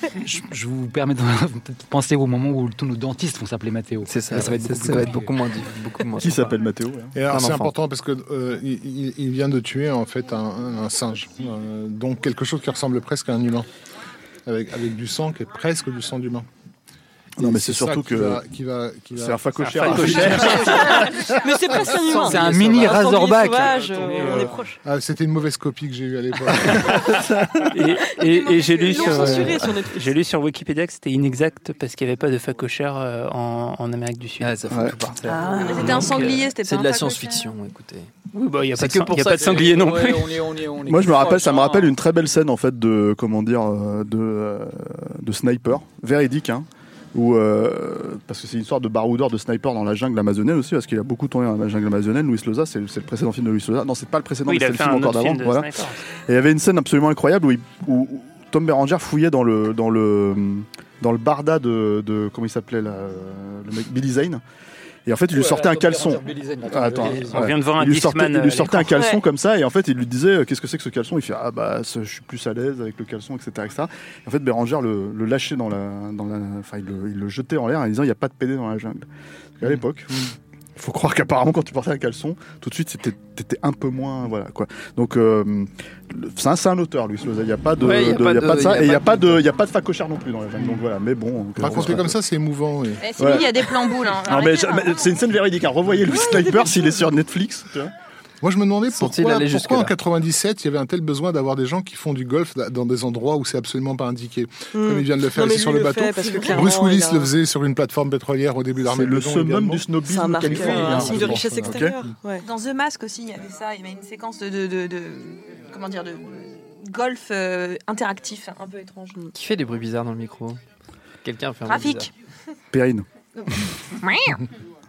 je, je vous permets de peut-être penser au moment où tous nos dentistes vont s'appeler Mathéo. C'est ça, Là, ça va être c'est- beaucoup, ça plus va être beaucoup compliqué. moins dit. beaucoup moins Qui sympa. s'appelle Mathéo hein. Et alors, Un c'est enfant. important parce que euh, il, il- il vient de tuer en fait un, un- un singe, Euh, donc quelque chose qui ressemble presque à un humain, avec, avec du sang qui est presque du sang d'humain. Non, Et mais c'est ça surtout qui que- va- qui va- qui va- C'est un facochère. Mais c'est pas si humain. C'est un mini sanglier Razorback. sauvage, euh, on est proche. Ah, C'était une mauvaise copie que j'ai eue à l'époque. Et, et- et j'ai lu Ils l'ont sur, euh, censuré sur Netflix. j'ai lu sur Wikipédia que c'était inexact parce qu'il n'y avait pas de facochère euh, en, en Amérique du Sud. Ah, ça fait Ouais. tout par terre. Ah, mais c'était Donc, un euh, sanglier, c'était C'est pas de la un facochère. science-fiction, écoutez. Oui, bah, il n'y a, C'est pas de, que sang- pour il y a ça pas de que- sanglier non plus. Moi, je me rappelle, ça me rappelle une très belle scène en fait de comment dire euh, de euh, de sniper véridique, hein, où euh, parce que c'est une histoire de baroudeur de sniper dans la jungle amazonienne aussi, parce qu'il a beaucoup tourné dans la jungle amazonienne. Louis Loza, c'est le, c'est le précédent film de Louis Loza. Non, c'est pas le précédent, Oui, mais il c'est a le fait film un encore autre d'avant. film de Voilà. Sniper. Et il y avait une scène absolument incroyable où, il- où- où Tom Berenger fouillait dans le dans le dans le barda de, de- comment il s'appelait là, euh, le mec Billy Zane. Et en fait, il lui sortait un caleçon. Ah, attends, On ouais. vient de voir un il lui sortait, Discman. il lui sortait euh, à un caleçon Ouais. comme ça et en fait il lui disait euh, qu'est-ce que c'est que ce caleçon il fait ah bah ce- je suis plus à l'aise avec le caleçon etc etc en fait Béranger le, le lâchait dans la dans la enfin il le, il le jetait en l'air en disant il n'y a pas de PD dans la jungle Mm. à l'époque il faut croire qu'apparemment quand tu portais un caleçon tout de suite c'était t'étais un peu moins voilà quoi donc euh, le- c'est un, c'est un auteur lui Sosa. il n'y a pas de Ouais, il y a de- pas il y a de- pas il de y ça a et il n'y a pas pas de il y a pas de facochère non plus dans la jungle donc voilà mais bon Raconté comme ça, c'est émouvant. oui. Eh, c'est Ouais. mis, il y a des plans boules. hein. non, mais, Arrêtez, là. mais c'est une scène véridique hein. revoyez le sniper s'il est sur Netflix tu vois. Moi, je me demandais Sont-ils pourquoi, allés pourquoi en jusque-là 97, il y avait un tel besoin d'avoir des gens qui font du golf dans des endroits où c'est absolument pas indiqué. Comme il vient de le faire Non, mais ici sur lui le le bateau. fait parce que Bruce clairement, Willis il a- le faisait sur une plateforme pétrolière au début de l'armée C'est de le Meudon summum également. du C'est snobisme un marqueur, californien. un signe de bon, richesse ok. extérieure. Ouais. Dans The Mask aussi, il y avait ça. Il y avait une séquence de, de, de- de- comment dire de golf euh, interactif, un peu étrange. Qui fait des bruits bizarres dans le micro Quelqu'un fait un bruit Trafic. bizarre. Perrine